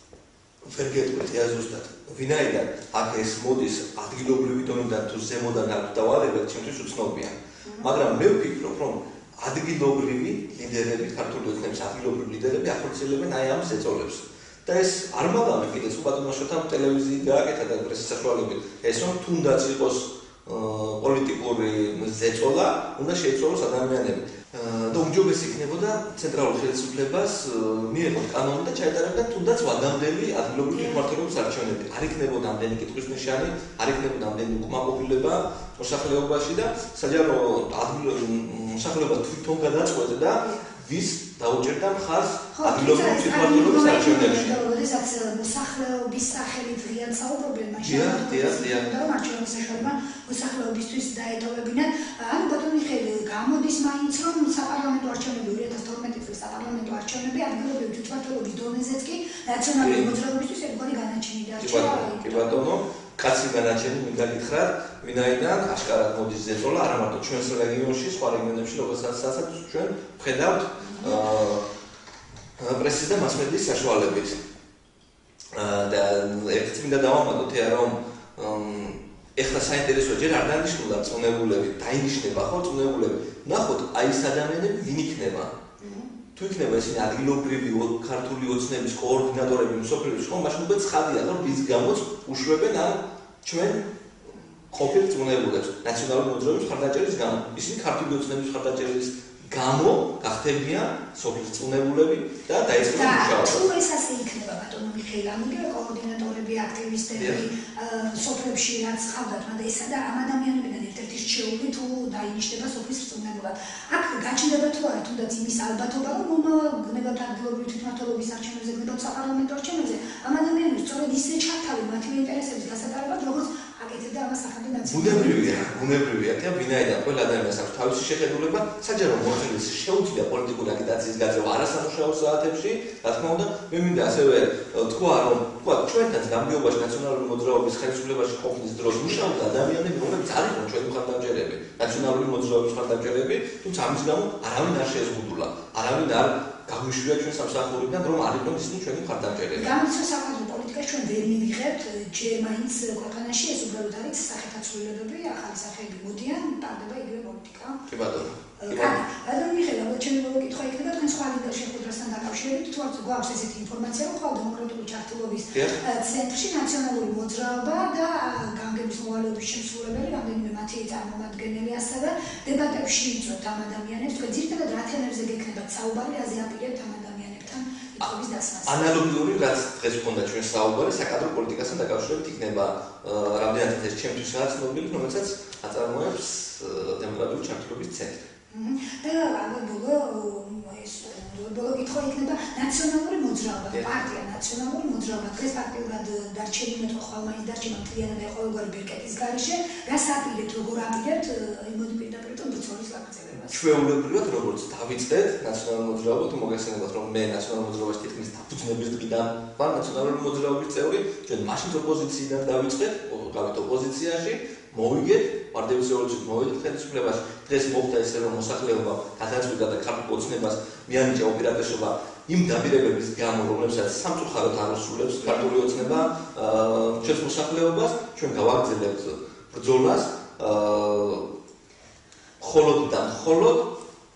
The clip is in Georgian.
ვერ გეტყვით ეს ზუსტად. ვინაიდან აქ ეს მოდის ადგილობრივი დონიდან თუ ზემოდან აქვს დავალება ჩემთვის უცნობია მაგრამ მე ვფიქრობ რომ ადგილობრივი ლიდერები, ქართული ოცნების ადგილობრივი ლიდერები ახორციელებენ აი ამ ზეწოლებს. და ეს არ მაგალითად კიდე სუბატონო შოთა ტელევიზიით გააკეთა და პრესის საშუალებით, ეს რომ თუნდაც იყოს პოლიტიკური ზეწოლა, უნდა შეეწოლოს ადამიანები. და უმჯობესი იქნებოდა ცენტრალურ ხელისუფლებას მიეღო კანონი და ჩაეტარებდა თუნდაც ვადამდელი ადგილობრივი მმართველობის არჩევნები. არ იქნებოდა ამდენი კითხვის ნიშანი, არ იქნებოდა ამდენი უკმაყოფილება მოსახლეობაში და საჯარო ადგილობრივი მოსახლეობა თვითონ გადაწყვეტდა ვის დაუჭერდა მხარს ადგილობრივი თვითმმართველობის არჩევნებში. როდესაც მოსახლეობის სახელით ღია საუბრობენ მაშინ და მარჩევნების საშუალება მოსახლეობისთვის დაეტოვებინათ. ანუ ბატონო მიხეილ გამოდის მაინც რომ საპარლამენტო არჩევნები 2012 წლის საპარლამენტო არჩევნები ადგილობრივი თვითმმართველობის დონეზეც კი ნაციონალური მოძრაობისთვის ერთგვარი განაჩენი დარჩა. კი ბატონო, კაცი განაჩენი მინდა გითხრათ, ვინაიდან აშკარად მოდის ზეწოლა არა მარტო ჩვენს რეგიონში, სხვა რეგიონებში, როგორც სასაც ჩვენ ვხედავთ პრესის და მასმედიის საშუალებით. და ერთიც მინდა დავამატოთ, რომ ეხლა საინტერესოა ჯერ არ დანიშნულა წონებულები, დაინიშნება ხო წონებულები. ნახოთ, აი ეს ადამიანები ვინ იქნება? თუ იქნება ესენი ადგილობრივი ქართული ოცნების კოორდინატორები მსოფლიოში, ხო, მაშინ უკვე ცხადია, რომ ვის გამოც უშვებენ ამ ჩვენ ყოფილ წონებულებს ნაციონალური მოძრაობის ხარდაჭერის გამო. ისინი ქართული ოცნების ხარდაჭერის გამო გახდებიან სოფლის წუნებულები და დაიწყება მუშაობა. თუ ეს ასე იქნება ბატონო მიხეილ, ამიტომ კოორდინატორები, აქტივისტები სოფლებში რაც ხავდათ, მაგრამ ესა და ამ ადამიანებიდან ერთ-ერთი რჩეული თუ დაინიშნება სოფლის წუნებულად. აქ გაჩნდება თუ არა თუნდაც იმის ალბათობა, რომ მომავალ გნებავთ ადგილობრივი თვითმმართველობის არჩევნებზე, გნებავთ საპარლამენტო არჩევნებზე, ამ ადამიანებს სწორედ ისე ჩართავენ მათი ინტერესების გასატარებლად, როგორც აკეთებდა ამას ახალი ნაციონალური ბუნებრივია, ბუნებრივია, თქო, ვინაიდან ყველა ადამიანს აქვს თავისი შეხედულება, საჯარო მოხდენის შეუძლია პოლიტიკური აგიტაციის გაწევა არასამუშაო საათებში, რა თქმა უნდა, მე მინდა ასევე თქვა, რომ თქვა ჩვენთან გამგეობაში ნაციონალური მოძრაობის ხელისუფლებაში ყოფნის დროს მუშაობდა ადამიანები, რომლებიც არიან ჩვენი მხარდამჭერები, ნაციონალური მოძრაობის მხარდამჭერები, თუმცა ამის გამო არავინ არ შეზღუდულა, არავინ არ გაგვიშვია ჩვენ სამსახურიდან რომ არ იყოს ისინი ჩვენი მხარდამჭერები. გამიცა საკუთარ პოლიტიკაში ჩვენ ვერ მივიღებთ ჯერ მაინც ქვეყანაში ეს უბრალოდ არის სახეთაცვლილებები, ახალი სახეები მოდიან, ტარდება იგივე პოლიტიკა. კი ბატონო. ანუ მიხეილ, ალბათ ჩემი მოგო კითხვა იქნება თქვენ სხვა ლიდერ შეხვედრასთან დაკავშირებით, თუ არ გვაქვს ესეთი ინფორმაცია, რომ ხვალ დემოკრატიული ჩართულობის ცენტრში ნაციონალური მოძრაობა და განგების მოვალეობის შემსრულებელი, რამდენიმე მათი წარმომადგენელი ასევე დებატებში იწვევთ ამ ადამიანებს, თქვენ ძირითადად რა თემებზე გექნებათ საუბარი, რაზე აპირებთ ამ ადამიანებთან იწვევის დასმას. ანალოგიური რაც დღეს გქონდა ჩვენ საუბარი საკადრო პოლიტიკასთან დაკავშირებით იქნება რამდენად ეს ჩემთვის რაც ცნობილი, რომელსაც აწარმოებს დემოკრატიული ჩართულობის ცენტრი. და ბოლო ეს ბოლო კითხვა იქნება ნაციონალური მოძრაობა, პარტია ნაციონალური მოძრაობა, დღეს ფაქტიურად დარჩენილი მეტყვა ხალხის დარჩენა მთლიანად ყოველგვარი ბერკეტის გარეშე, რას აპირებთ, როგორ აპირებთ იმოდი პირდაპირ თუ ბრძოლის გაგრძელებას. ჩვეულებრივად როგორც დავიწყეთ ნაციონალური მოძრაობა, თუ მოგესალმებათ რომ მე ნაციონალური მოძრაობის თითქმის დაფუძნების დღიდან ვარ ნაციონალური მოძრაობის წევრი, ჩვენ მაშინ ოპოზიციიდან დავიწყეთ, გავით ოპოზიციაში, მოვიგეთ პარტიის რევოლუციით მოვიდეთ ხელისუფლებაში დღეს მოხდა ესე რომ მოსახლეობა გადაწყვიტა და ქართულ ოცნებას მიანიჭა ოპერატორობა იმ დაპირებების გამო რომლებსაც სამწუხაროდ არ უსრულებს ქართული ოცნება ჩვენს მოსახლეობას ჩვენ გავაგრძელებთ ბრძოლას ხოლოდ და ხოლოდ